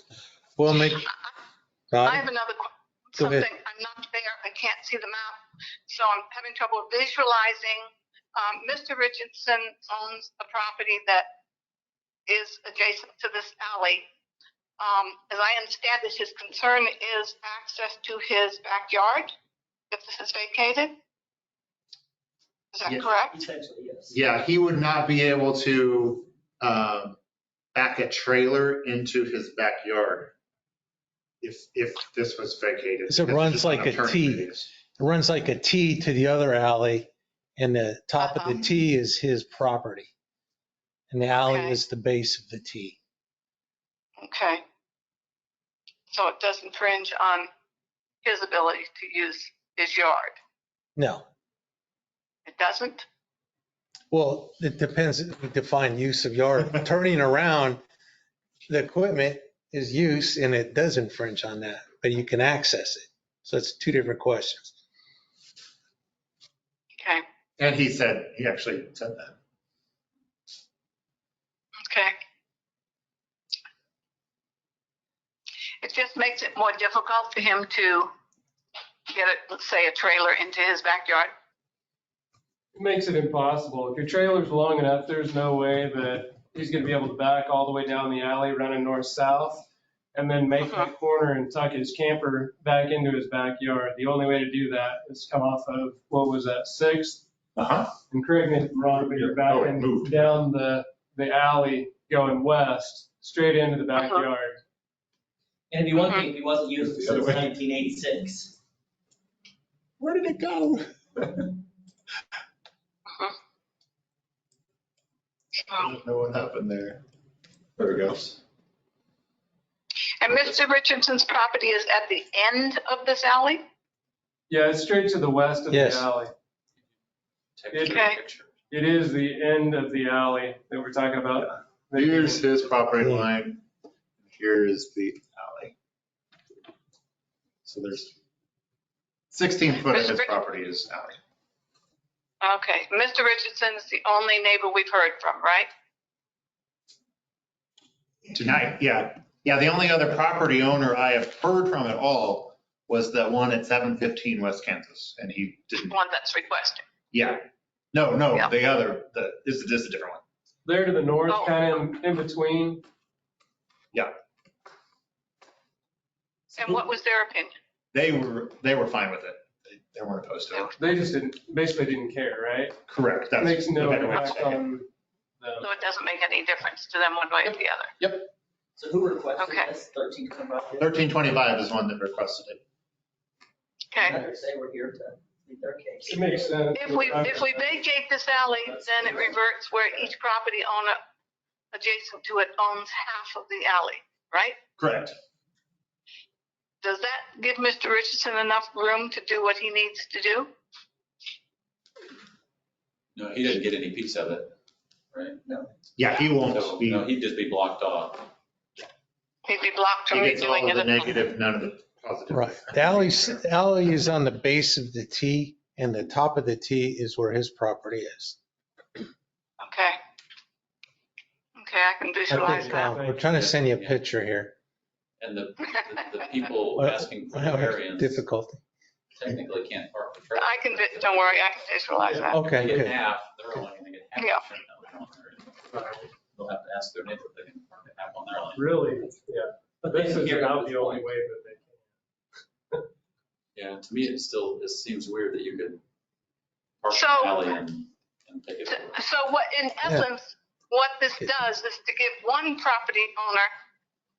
We'll make, I uh, have another, que- Go ahead. something, I'm not there, I can't see the map, so I'm having trouble visualizing. Um, Mr. Richardson owns a property that is adjacent to this alley. Um, as I understand it, his concern is access to his backyard if this is vacated? Is that Yes. correct? Essentially, yes. Yeah, he would not be able to um, back a trailer into his backyard if, if this was vacated. So it That's runs just an like a attorney T. basis. it runs like a T to the other alley, and the top of the Uh-huh. T is his property. And the alley Okay. is the base of the T. Okay. So it does infringe on his ability to use his yard? No, It doesn't? well, it depends, we define use of yard. Turning around the equipment is use, and it does infringe on that, but you can access it. So it's two different questions. Okay. And he said, he actually said that. Okay. It just makes it more difficult for him to get, a- let's say, a trailer into his backyard. It Makes it impossible. If your trailer's long enough, there's no way that he's gonna be able to back all the way down the alley running north-south and then make Uh-huh. that corner and tuck his camper back into his backyard. The only way to do that is come off of, what was that, Sixth? Uh-huh. And correct me if I'm wrong, but you're Yeah, oh, it backing moved. down the, the alley going west, straight into the Uh-huh. backyard. And it'd be one Mm-hmm. thing if he wasn't used The since other way. 1986. Where did it go? I don't know what happened there. There it goes. And Mr. Richardson's property is at the end of this alley? Yeah, it's straight to the west of the Yes. alley. It- Okay. It is the end of the alley that we're talking about. Here's his property line. Here's the alley. So there's 16 foot of his property is alley. Okay, Mr. Richardson is the only neighbor we've heard from, right? Tonight, yeah. Yeah, the only other property owner I have heard from at all was that one at 715 West Kansas, and he The didn't, one that's requesting. yeah. No, no, Yeah. the other, the, this is, this is a different one. There to the north, Oh. kind of in between. And what was their opinion? They were, they were fine with it. They- They weren't opposed to it. They just didn't, basically didn't care, right? Correct, that's. Makes no the better way to impact say it. on them. So it doesn't make any difference to them one way or the other. So who requested Okay. this? 13 to come up here? 1325 is one that requested it. Okay. I would say we're here to plead their case. It makes sense. If we, if we vacate this alley, then it reverts where each property owner adjacent to it owns half of the alley, right? Correct. Does that give Mr. Richardson enough room to do what he needs to do? No, he didn't get any piece of it, right? Yeah, he So, won't be, no, he'd just be blocked off. He'd be blocked he from gets all doing of it. the at all. negative, none of the positive. Right. The alley's, the alley is on the base of the T, and the top of the T is where his property is. Okay. Okay, I can visualize that. Now, uh, We're trying to send you a picture here. And the, the- the people Well, asking for I have variance Difficulty. technically can't park the trailer. I can, vi- don't worry, I can visualize that. Okay, They get good. half, they're only gonna get half. Yeah. They'll have to ask their neighbor if they can park it half on their line. Really, yeah. But they This didn't is hear about this the only point. way that they can. Yeah, to me, it still, it seems weird that you could park in So- the alley and, and take it. over. So what, in essence, what this does is to give one property owner